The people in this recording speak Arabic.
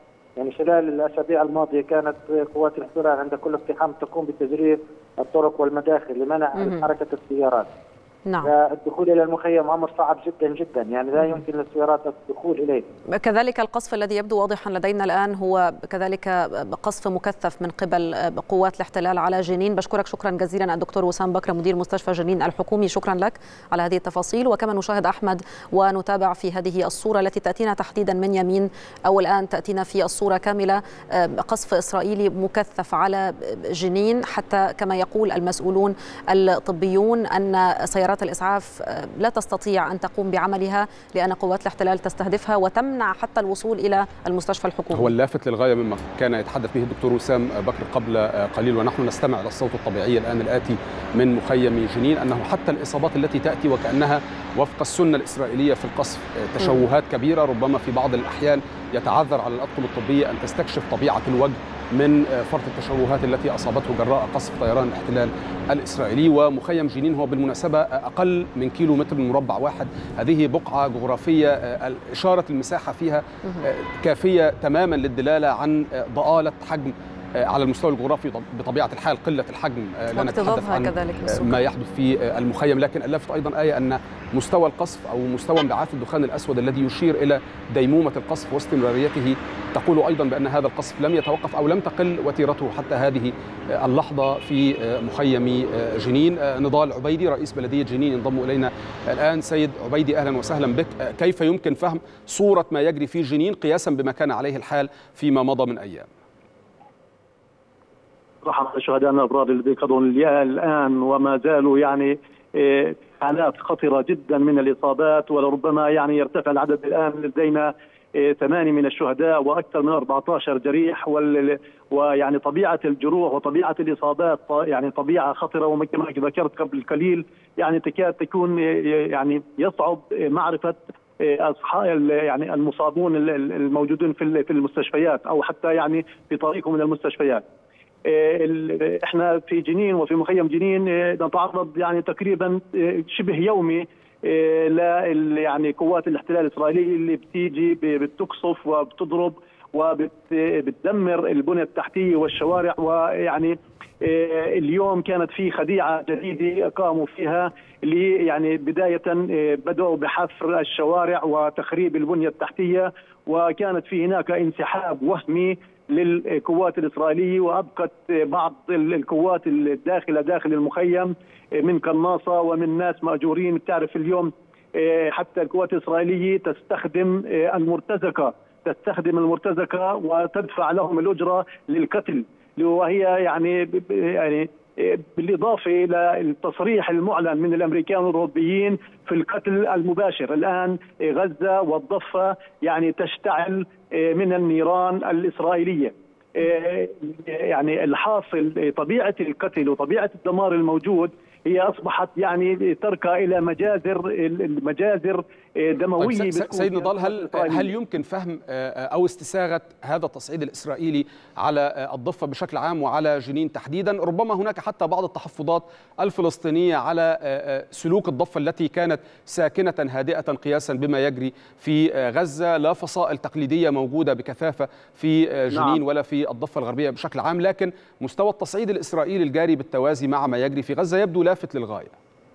يعني خلال الأسابيع الماضية كانت قوات الاحتلال عند كل اقتحام تقوم بتجريف الطرق والمداخل لمنع حركة السيارات. نعم. الدخول إلى المخيم أمر صعب جدا جدا يعني لا يمكن للسيارات الدخول إليه. كذلك القصف الذي يبدو واضحا لدينا الآن هو كذلك قصف مكثف من قبل قوات الاحتلال على جنين. بشكرك شكرا جزيلا الدكتور وسام بكر مدير مستشفى جنين الحكومي. شكرا لك على هذه التفاصيل. وكما نشاهد أحمد ونتابع في هذه الصورة التي تأتينا تحديدا من يمين أو الآن تأتينا في الصورة كاملة قصف إسرائيلي مكثف على جنين. حتى كما يقول المسؤولون الطبيون أن سيارات سيارات الإسعاف لا تستطيع أن تقوم بعملها لأن قوات الاحتلال تستهدفها وتمنع حتى الوصول إلى المستشفى الحكومي. هو اللافت للغاية مما كان يتحدث به الدكتور وسام بكر قبل قليل ونحن نستمع إلى الصوت الطبيعي الآن الآتي من مخيم جنين أنه حتى الإصابات التي تأتي وكأنها وفق السنة الإسرائيلية في القصف تشوهات كبيرة ربما في بعض الأحيان يتعذر على الأطقم الطبية أن تستكشف طبيعة الوجه من فرط التشوهات التي أصابته جراء قصف طيران الاحتلال الإسرائيلي. ومخيم جنين هو بالمناسبة أقل من كيلو متر مربع واحد. هذه بقعة جغرافية اشاره المساحة فيها كافية تماما للدلالة عن ضآلة حجم على المستوى الجغرافي بطبيعة الحال قلة الحجم لا نتحدث عن ما يحدث في المخيم لكن اللافت أيضا آية أن مستوى القصف أو مستوى انبعاث الدخان الأسود الذي يشير إلى ديمومة القصف واستمراريته تقول أيضا بأن هذا القصف لم يتوقف أو لم تقل وتيرته حتى هذه اللحظة في مخيم جنين. نضال عبيدي رئيس بلدية جنين ينضم إلينا الآن. سيد عبيدي أهلا وسهلا بك. كيف يمكن فهم صورة ما يجري في جنين قياسا بما كان عليه الحال فيما مضى من أيام؟ رحم شهدائنا الابرار الذين قضوا الآن وما زالوا يعني حالات خطرة جدا من الإصابات ولربما يعني يرتفع العدد الآن لدينا ثمانية من الشهداء وأكثر من 14 جريح وال ويعني طبيعة الجروح وطبيعة الإصابات يعني طبيعة خطرة وكما ذكرت قبل قليل يعني تكاد تكون يعني يصعب معرفة اصحاب يعني المصابون الموجودين في المستشفيات أو حتى يعني في طريقهم إلى المستشفيات. إحنا في جنين وفي مخيم جنين نتعرض يعني تقريبا شبه يومي ل يعني قوات الاحتلال الإسرائيلي اللي بتيجي بتقصف وبتضرب وبتدمر البنى التحتية والشوارع. ويعني اليوم كانت في خديعة جديدة قاموا فيها اللي يعني بداية بدأوا بحفر الشوارع وتخريب البنية التحتية. وكانت في هناك انسحاب وهمي للقوات الإسرائيلية وأبقت بعض القوات الداخلة داخل المخيم من قناصة ومن ناس مأجورين. بتعرف اليوم حتى القوات الإسرائيلية تستخدم المرتزقة تستخدم المرتزقة وتدفع لهم الأجرة للقتل وهي يعني يعني بالإضافة إلى التصريح المعلن من الأمريكان والأوروبيين في القتل المباشر. الآن غزة والضفة يعني تشتعل من النيران الإسرائيلية. يعني الحاصل طبيعة القتل وطبيعة الدمار الموجود هي أصبحت يعني تركى إلى مجازر المجازر دموية طيب سيد نضال هل هل يمكن فهم أو استساغة هذا التصعيد الإسرائيلي على الضفة بشكل عام وعلى جنين تحديدا؟ ربما هناك حتى بعض التحفظات الفلسطينية على سلوك الضفة التي كانت ساكنة هادئة قياسا بما يجري في غزة. لا فصائل تقليدية موجودة بكثافة في جنين نعم. ولا في الضفة الغربية بشكل عام لكن مستوى التصعيد الإسرائيلي الجاري بالتوازي مع ما يجري في غزة يبدو لافت للغاية.